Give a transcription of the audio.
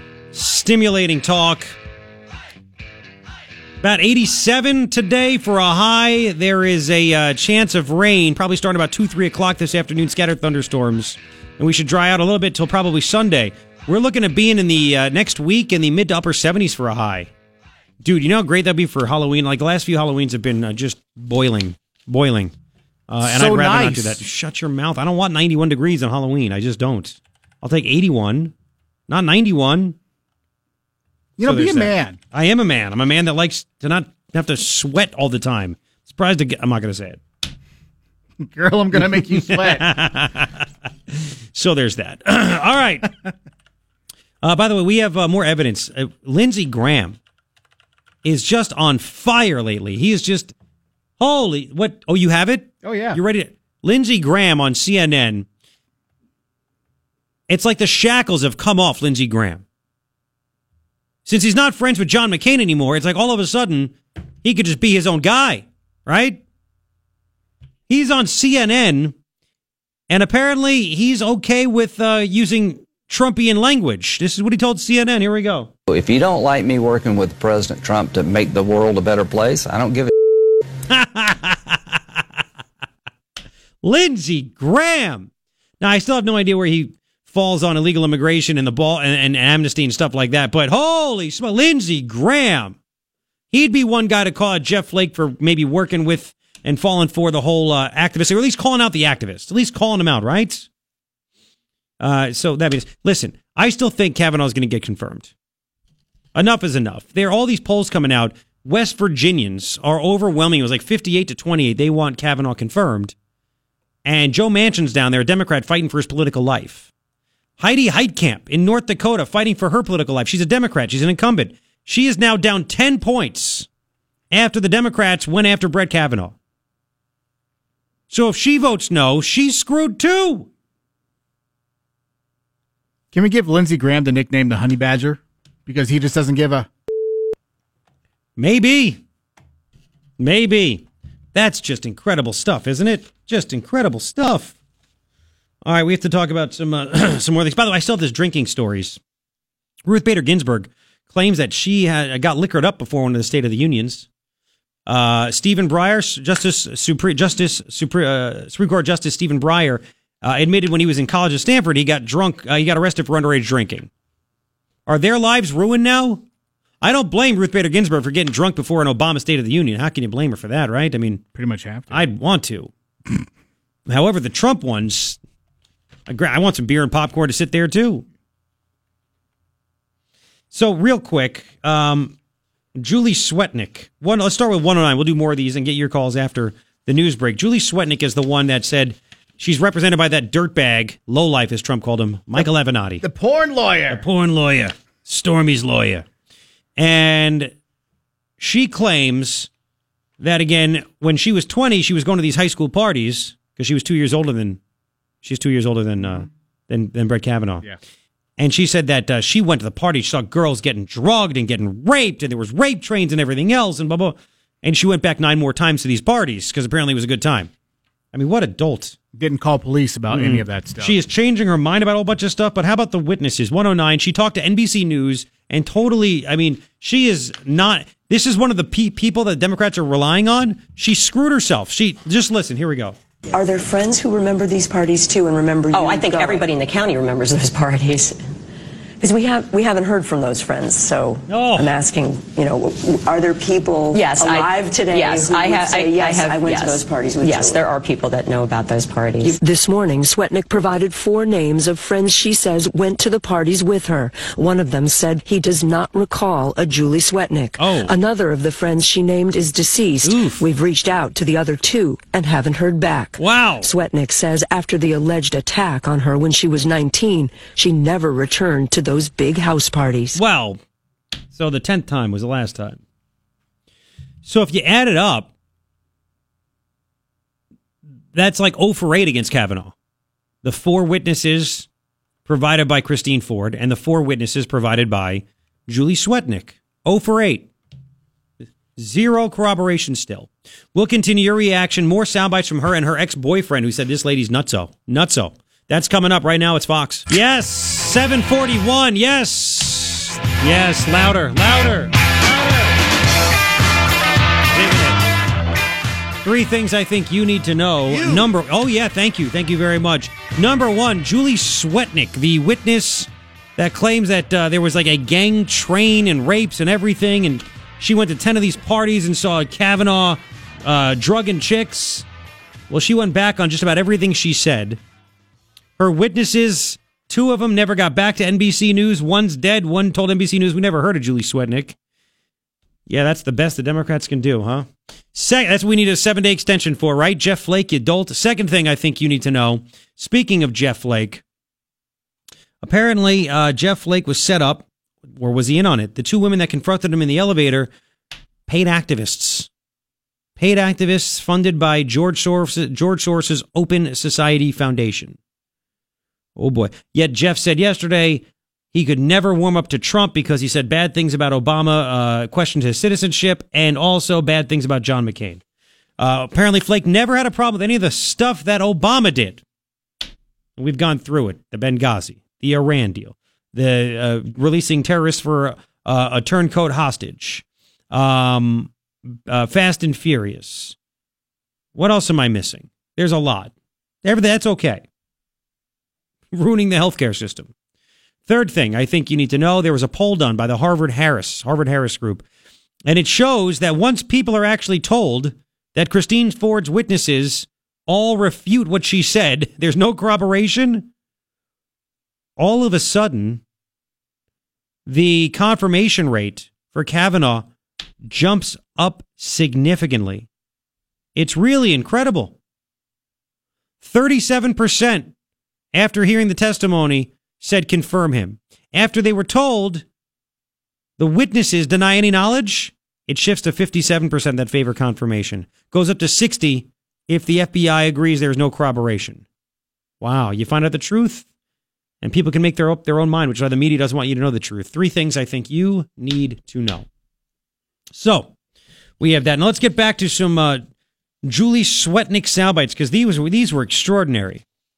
stimulating talk. About 87 today for a high. There is a uh, chance of rain, probably starting about 2, 3 o'clock this afternoon, scattered thunderstorms. And we should dry out a little bit till probably Sunday. We're looking at being in the uh, next week in the mid to upper 70s for a high. Dude, you know how great that'd be for Halloween? Like the last few Halloweens have been uh, just boiling, boiling. Uh, and So I'd rather not do that. Shut your mouth. I don't want 91 degrees on Halloween. I just don't. I'll take 81, not 91. You know, So be a that. man. I am a man. I'm a man that likes to not have to sweat all the time. Surprised to get, I'm not going to say it. Girl, I'm going to make you sweat. So there's that. all right. Uh, by the way, we have uh, more evidence. Uh, Lindsey Graham is just on fire lately. He is just holy. What? Oh, you have it? Oh, yeah. You ready? To, Lindsey Graham on CNN. It's like the shackles have come off Lindsey Graham. Since he's not friends with John McCain anymore, it's like all of a sudden he could just be his own guy, right? He's on CNN, and apparently he's okay with uh, using Trumpian language. This is what he told CNN. Here we go. If you don't like me working with President Trump to make the world a better place, I don't give a Lindsey Graham. Now I still have no idea where he falls on illegal immigration and the ball and, and amnesty and stuff like that. But holy smokes, Lindsey Graham. He'd be one guy to call Jeff Flake for maybe working with and falling for the whole uh, activist, or at least calling out the activists, at least calling them out, right? Uh, so that means, listen, I still think Kavanaugh's going to get confirmed. Enough is enough. There are all these polls coming out. West Virginians are overwhelming. It was like 58 to 28. They want Kavanaugh confirmed. And Joe Manchin's down there, a Democrat fighting for his political life. Heidi Heitkamp in North Dakota fighting for her political life. She's a Democrat. She's an incumbent. She is now down 10 points after the Democrats went after Brett Kavanaugh. So if she votes no, she's screwed too. Can we give Lindsey Graham the nickname the Honey Badger? Because he just doesn't give a. Maybe. Maybe. That's just incredible stuff, isn't it? Just incredible stuff. All right, we have to talk about some uh, some more things. By the way, I still have this drinking stories. Ruth Bader Ginsburg claims that she had got liquored up before one of the State of the Unions. Uh, Stephen Breyer, Justice Supreme Justice uh, Supreme Court Justice Stephen Breyer, uh, admitted when he was in college at Stanford, he got drunk, uh, he got arrested for underage drinking. Are their lives ruined now? I don't blame Ruth Bader Ginsburg for getting drunk before an Obama State of the Union. How can you blame her for that, right? I mean, pretty much have to. I'd want to. However, the Trump ones, I want some beer and popcorn to sit there too. So, real quick, um, Julie Swetnick. One, let's start with 109. We'll do more of these and get your calls after the news break. Julie Swetnick is the one that said she's represented by that dirtbag, lowlife, as Trump called him, Michael Avenatti. The porn lawyer. The porn lawyer. Stormy's lawyer. And she claims that, again, when she was 20, she was going to these high school parties because she was two years older than, she's two years older than, uh, than, than Brett Kavanaugh. Yeah. And she said that uh, she went to the party, she saw girls getting drugged and getting raped, and there was rape trains and everything else, and blah blah. And she went back nine more times to these parties because apparently it was a good time. I mean, what adult? Didn't call police about any of that stuff. She is changing her mind about a whole bunch of stuff, but how about the witnesses? 109, she talked to NBC News and totally, I mean, she is not, this is one of the pe- people that Democrats are relying on. She screwed herself. She, just listen, here we go. Are there friends who remember these parties too and remember oh, you? Oh, I think going? everybody in the county remembers those parties. Because we have we haven't heard from those friends, so I'm asking. You know, are there people Yes, I- alive today? Yes, who I have. Say, I, yes, I have. went yes. to those parties with Yes, Julie." there are people that know about those parties. This morning, Swetnick provided four names of friends she says went to the parties with her. One of them said he does not recall a Julie Swetnick. Oh. Another of the friends she named is deceased. Oof. We've reached out to the other two and haven't heard back. Wow. Swetnick says after the alleged attack on her when she was 19, she never returned to those big house parties. Well, so the 10th time was the last time. So if you add it up, that's like 0 for 8 against Kavanaugh. The four witnesses provided by Christine Ford and the four witnesses provided by Julie Swetnick. 0 for 8. Zero corroboration still. We'll continue your reaction. More sound bites from her and her ex boyfriend who said this lady's nutso. Nutso. That's coming up right now. It's Fox. Yes. 741. Yes. Yes. Louder. Louder. Three things I think you need to know. Number Oh yeah, thank you. Thank you very much. Number 1, Julie Swetnick, the witness that claims that uh, there was like a gang train and rapes and everything and she went to 10 of these parties and saw Kavanaugh uh, drugging chicks. Well, she went back on just about everything she said. Her witnesses, two of them never got back to NBC News. One's dead. One told NBC News we never heard of Julie Swetnick. Yeah, that's the best the Democrats can do, huh? That's what we need a seven day extension for, right? Jeff Flake, you dolt. Second thing I think you need to know. Speaking of Jeff Flake, apparently uh, Jeff Flake was set up, or was he in on it? The two women that confronted him in the elevator, paid activists. Paid activists funded by George Soros, George Soros's Open Society Foundation. Oh boy. Yet Jeff said yesterday he could never warm up to Trump because he said bad things about Obama, uh, questioned his citizenship, and also bad things about John McCain. Uh, apparently, Flake never had a problem with any of the stuff that Obama did. We've gone through it the Benghazi, the Iran deal, the uh, releasing terrorists for uh, a turncoat hostage, um, uh, Fast and Furious. What else am I missing? There's a lot. That's okay. Ruining the healthcare system. Third thing I think you need to know there was a poll done by the Harvard Harris, Harvard Harris group, and it shows that once people are actually told that Christine Ford's witnesses all refute what she said, there's no corroboration, all of a sudden, the confirmation rate for Kavanaugh jumps up significantly. It's really incredible. 37% after hearing the testimony said confirm him. After they were told the witnesses deny any knowledge, it shifts to 57% that favor confirmation. Goes up to 60 if the FBI agrees there's no corroboration. Wow, you find out the truth and people can make their their own mind, which is why the media doesn't want you to know the truth. Three things I think you need to know. So, we have that. Now let's get back to some uh, Julie Swetnick soundbites because these were these were extraordinary.